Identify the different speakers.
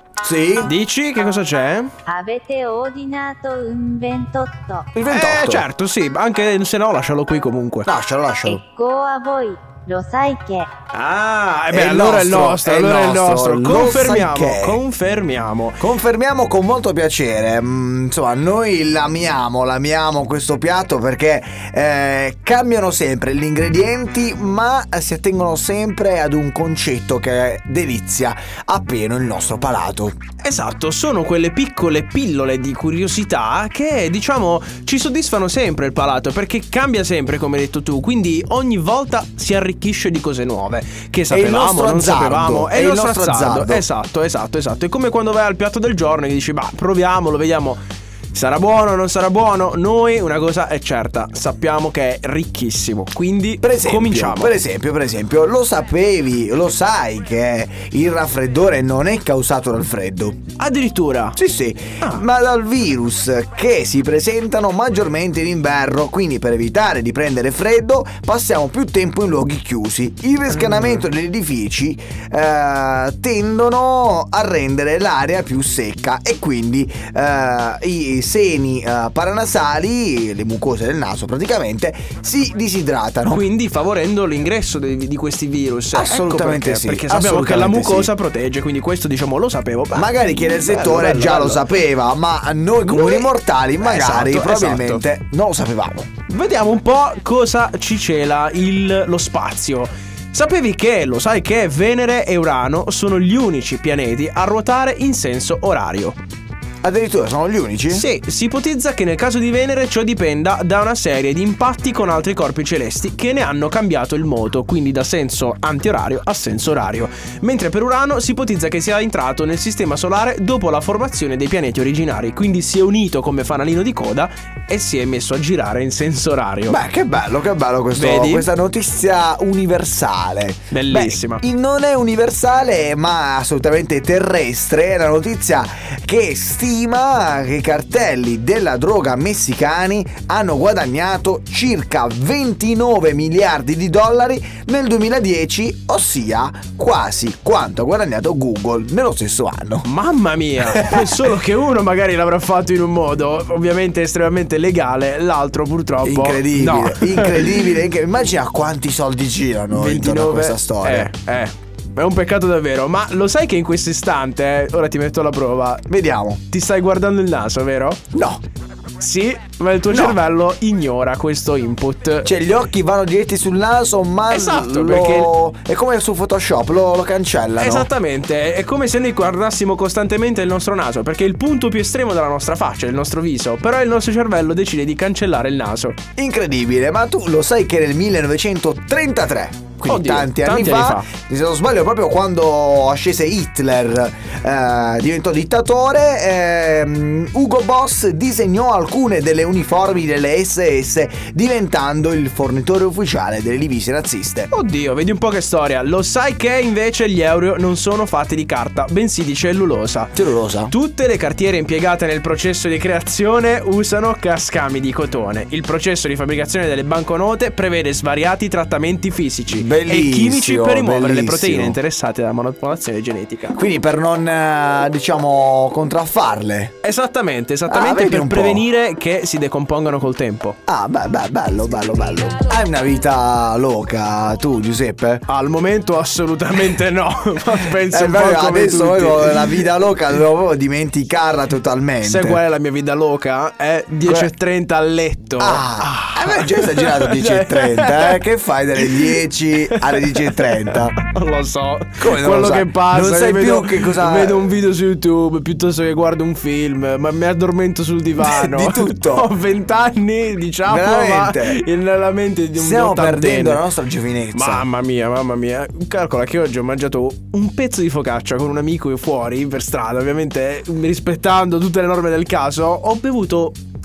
Speaker 1: Sì? Dici che cosa c'è?
Speaker 2: avete ordinato un 28.
Speaker 1: Il
Speaker 3: 28.
Speaker 1: Eh, certo, sì, anche se no lascialo qui comunque.
Speaker 3: Lascialo, lascialo.
Speaker 2: Ecco a voi, lo sai che
Speaker 1: Ah, e
Speaker 3: È
Speaker 1: beh,
Speaker 3: il
Speaker 1: allora
Speaker 3: nostro,
Speaker 1: è il nostro, allora è il nostro.
Speaker 3: lo sai
Speaker 1: Confermiamo,
Speaker 3: che.
Speaker 1: confermiamo.
Speaker 3: Confermiamo con molto piacere, mm, insomma noi l'amiamo, l'amiamo questo piatto perché eh, cambiano sempre gli ingredienti ma si attengono sempre ad un concetto che delizia appieno il nostro palato.
Speaker 1: Esatto, sono quelle piccole pillole di curiosità che, diciamo, ci soddisfano sempre il palato perché cambia sempre, come hai detto tu. Quindi ogni volta si arricchisce di cose nuove che sapevamo,
Speaker 3: nostro
Speaker 1: non
Speaker 3: azzardo,
Speaker 1: sapevamo.
Speaker 3: è il nostro azzardo.
Speaker 1: Esatto, esatto, esatto. È come quando vai al piatto del giorno e dici, bah, proviamolo, vediamo. Sarà buono o non sarà buono? Noi una cosa è certa, sappiamo che è ricchissimo. Quindi
Speaker 3: Per esempio,
Speaker 1: cominciamo.
Speaker 3: per esempio, per esempio, lo sapevi, lo sai che il raffreddore non è causato dal freddo.
Speaker 1: Addirittura.
Speaker 3: Sì, sì,
Speaker 1: Ah.
Speaker 3: ma dal virus che si presentano maggiormente in inverno, quindi per evitare di prendere freddo passiamo più tempo in luoghi chiusi. Il riscaldamento degli edifici eh, tendono a rendere l'aria più secca e quindi eh, i seni eh, paranasali, le mucose del naso praticamente, si disidratano.
Speaker 1: Quindi favorendo l'ingresso dei- di, questi virus.
Speaker 3: Assolutamente
Speaker 1: Ecco perché,
Speaker 3: sì,
Speaker 1: Perché sappiamo che la
Speaker 3: assolutamente
Speaker 1: mucosa protegge, quindi questo diciamo lo sapevo. Beh,
Speaker 3: Magari chi nel
Speaker 1: bello,
Speaker 3: settore
Speaker 1: bello,
Speaker 3: già lo
Speaker 1: bello.
Speaker 3: sapeva, ma noi comuni
Speaker 1: Noi-
Speaker 3: mortali magari
Speaker 1: Esatto,
Speaker 3: probabilmente non lo sapevamo.
Speaker 1: Vediamo un po' cosa ci cela il- lo spazio. Sapevi che, lo sai che Venere e Urano sono gli unici pianeti a ruotare in senso orario.
Speaker 3: Addirittura sono gli unici?
Speaker 1: Sì, si ipotizza che nel caso di Venere ciò dipenda da una serie di impatti con altri corpi celesti che ne hanno cambiato il moto, quindi da senso antiorario a senso orario, mentre per Urano si ipotizza che sia entrato nel sistema solare dopo la formazione dei pianeti originari, quindi si è unito come fanalino di coda e si è messo a girare in senso orario.
Speaker 3: Beh, che bello, che bello questo-
Speaker 1: Vedi?
Speaker 3: questa notizia universale.
Speaker 1: Bellissima.
Speaker 3: Beh, il- non è universale, ma assolutamente terrestre. È la notizia che stima che i cartelli della droga messicani hanno guadagnato circa 29 miliardi di dollari nel 2010, ossia quasi quanto ha guadagnato Google nello stesso anno.
Speaker 1: Mamma mia! Poi solo che uno magari l'avrà fatto in un modo ovviamente estremamente legale, l'altro purtroppo.
Speaker 3: Incredibile,
Speaker 1: Boh, no.
Speaker 3: incredibile, incredibile. Immagina quanti soldi girano intorno a questa storia.
Speaker 1: Eh, eh. È un peccato davvero, ma lo sai che in questo istante, eh, ora ti metto alla prova,
Speaker 3: Vediamo.
Speaker 1: ti stai guardando il naso, vero?
Speaker 3: No,
Speaker 1: Sì, ma il tuo
Speaker 3: No.
Speaker 1: cervello ignora questo input.
Speaker 3: cioè gli occhi vanno diretti sul naso, ma
Speaker 1: Esatto,
Speaker 3: lo... è come su Photoshop, lo, lo cancellano.
Speaker 1: Esatto, Esattamente, è come se noi guardassimo costantemente il nostro naso, perché è il punto più estremo della nostra faccia, il nostro viso, però il nostro cervello decide di cancellare il naso.
Speaker 3: Incredibile, ma tu lo sai che nel 1933, quindi
Speaker 1: Oddio,
Speaker 3: tanti, anni,
Speaker 1: tanti
Speaker 3: fa,
Speaker 1: anni
Speaker 3: se non sbaglio proprio quando ascese Hitler, eh, diventò dittatore, ehm, Ugo Boss disegnò alcune delle uniformi delle SS diventando il fornitore ufficiale delle divise naziste.
Speaker 1: Oddio, vedi un po' che storia. Lo sai che invece gli euro non sono fatti di carta, bensì di cellulosa.
Speaker 3: Cellulosa.
Speaker 1: Tutte le cartiere impiegate nel processo di creazione usano cascami di cotone. Il processo di fabbricazione delle banconote prevede svariati trattamenti fisici e
Speaker 3: Bellissimo,
Speaker 1: chimici per rimuovere le
Speaker 3: bellissimo.
Speaker 1: proteine interessate dalla manipolazione genetica.
Speaker 3: Quindi per non, eh, diciamo, contraffarle.
Speaker 1: Esattamente,
Speaker 3: Ah,
Speaker 1: esattamente
Speaker 3: vedi
Speaker 1: per
Speaker 3: un po'.
Speaker 1: prevenire che si decompongano col tempo.
Speaker 3: Ah, beh, beh, bello, bello, bello. Hai una vita loca, tu, Giuseppe?
Speaker 1: Al momento assolutamente no, ma penso
Speaker 3: Eh,
Speaker 1: un po'
Speaker 3: proprio
Speaker 1: come
Speaker 3: adesso
Speaker 1: tutti.
Speaker 3: proprio la vita loca devo proprio dimenticarla totalmente.
Speaker 1: Sai qual è la mia vita loca? È 10.30 a letto.
Speaker 3: Ah, eh, beh, già esagerato 10.30, eh. Che fai dalle 10 alle 10.30?
Speaker 1: Non lo so.
Speaker 3: Come non lo
Speaker 1: Quello
Speaker 3: sai?
Speaker 1: che passa.
Speaker 3: Non
Speaker 1: che
Speaker 3: sai
Speaker 1: vedo-
Speaker 3: più che cosa-
Speaker 1: Vedo un video su YouTube piuttosto che guardo un film, ma mi addormento sul divano.
Speaker 3: Di tutto.
Speaker 1: Ho vent'anni, diciamo,
Speaker 3: Veramente?
Speaker 1: ma in- nella mente di un
Speaker 3: Stiamo
Speaker 1: ottantenne.
Speaker 3: perdendo la nostra giovinezza.
Speaker 1: Mamma mia, mamma mia. Calcola che oggi ho mangiato un pezzo di focaccia con un amico fuori per strada, ovviamente rispettando tutte le norme del caso. Ho bevuto